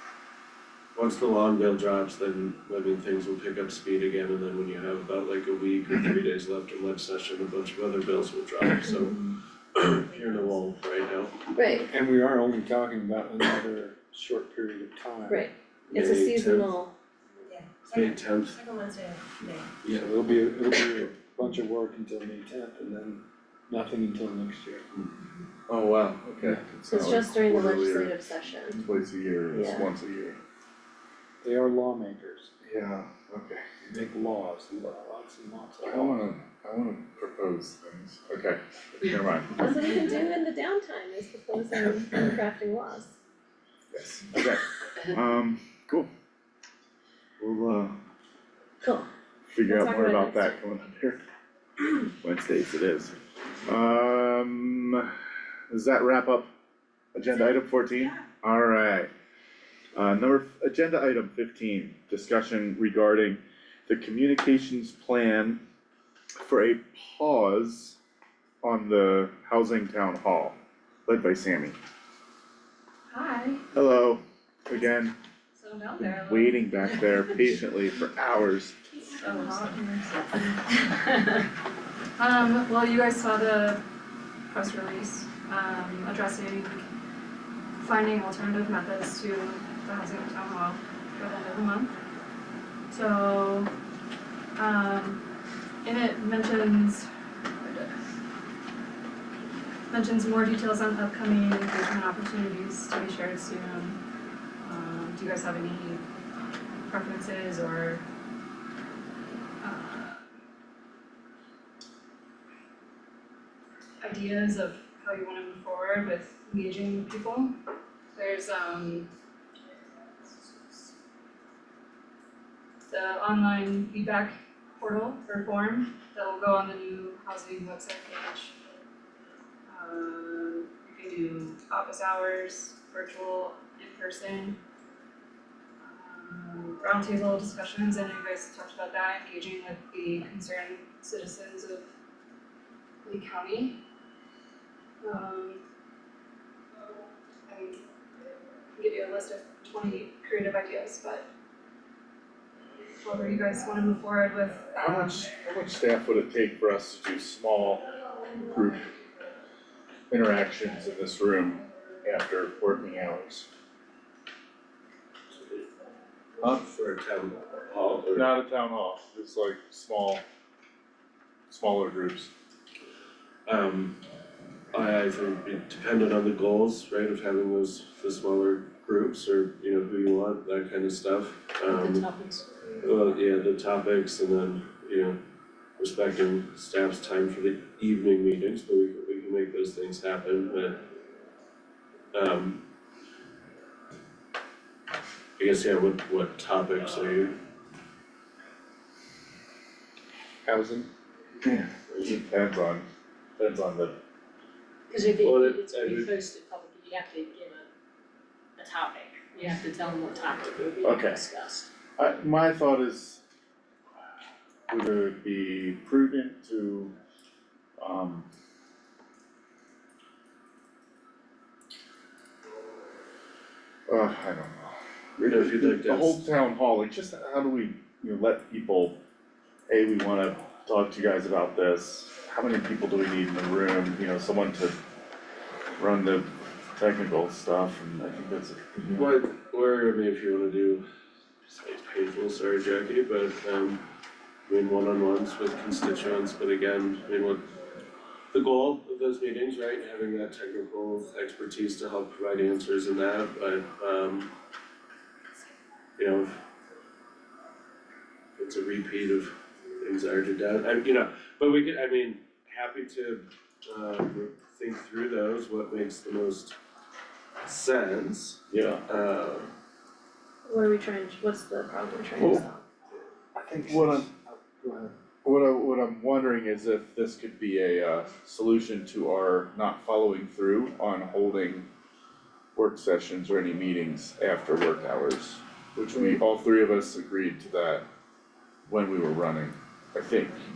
Once the long bill drops, then living things will pick up speed again, and then when you have about like a week or three days left in legislature, session, a bunch of other bills will drop, so. You're in a lull right now. right, And we are only talking about another short period of time. right, it's a May 10th. seasonal, Yeah, May second, tenth, second Wednesday of May. yeah, So it'll be, it'll be a bunch of work until May tenth and then nothing until next year. oh wow, Okay, so it's it's just during the Quarterly or- legislative session, Oh, twice a year, it's Yeah. once a year. They are lawmakers, Yeah, okay. they make laws, lots and lots of I laws. wanna, I wanna propose things, okay, never mind, that's what we can do in the downtime, is proposing and crafting laws. yes, okay, um, cool. We'll, uh, Cool, figure We'll out talk more about about it that coming up here. Wednesdays it is. Um, does that wrap up agenda item fourteen? Alright. Uh, number, f- agenda item fifteen, discussion regarding the communications plan for a pause on the housing town hall, led by Sammy. Hi, Hello, again, so down there. a little- waiting back there patiently for hours. So hot. Um, well, you guys saw the press release, um, addressing finding alternative methods to the housing at town hall by the end of the month. So, um, and it mentions mentions more details on upcoming engagement opportunities to be shared soon. Um, do you guys have any preferences or uh, ideas of how you wanna move forward with engaging people. There's um the online feedback portal or form that will go on the new housing website page. Um you can do office hours, virtual, in person. Um, roundtable discussions, I know you guys talked about that, engaging with the concerned citizens of Lee County. Um. I can give you a list of twenty creative ideas, but whatever you guys wanna move forward with, How um, much, how much staff would it take for us to do small group interactions in this room after working hours? up for a town hall or? Not a town hall, just like small, smaller groups. Um, I I think it depended on the goals, right, of having those, the smaller groups or, you know, who you want, that kind of stuff. the Um, topics. well, yeah, the topics and then, you know, respecting staff's time for the evening meetings, but we can, we can make those things happen, but um I guess, yeah, what what topics are you, Housing, It depends on, depends on the, Cause if it, Well, if it- it's to I be would- posted publicly, you have to give a, a topic, you have to tell them what topic will be Okay. discussed. I, my thought is would it be prudent to, um, uh, I don't know. you know, if you'd like to The have whole town hall, like just how do we, you know, let people, hey, we wanna talk to you guys about this. How many people do we need in the room, you know, someone to run the technical stuff and I think that's. What, or I mean, if you wanna do, it's painful, sorry Jackie, but um, I mean, one-on-ones with constituents, but again, I mean, what the goal of those meetings, right, having that technical expertise to help provide answers in that, but um you know, it's a repeat of things I already done, I, you know, but we could, I mean, happy to uh think through those, what makes the most sense, Yeah. uh what are we trying, what's the problem we're trying to solve? I think. What I'm- since- oh, Go ahead. What I, what I'm wondering is if this could be a, uh, solution to our not following through on holding work sessions or any meetings after work hours, which we, all three of us agreed to that when we were running, I think.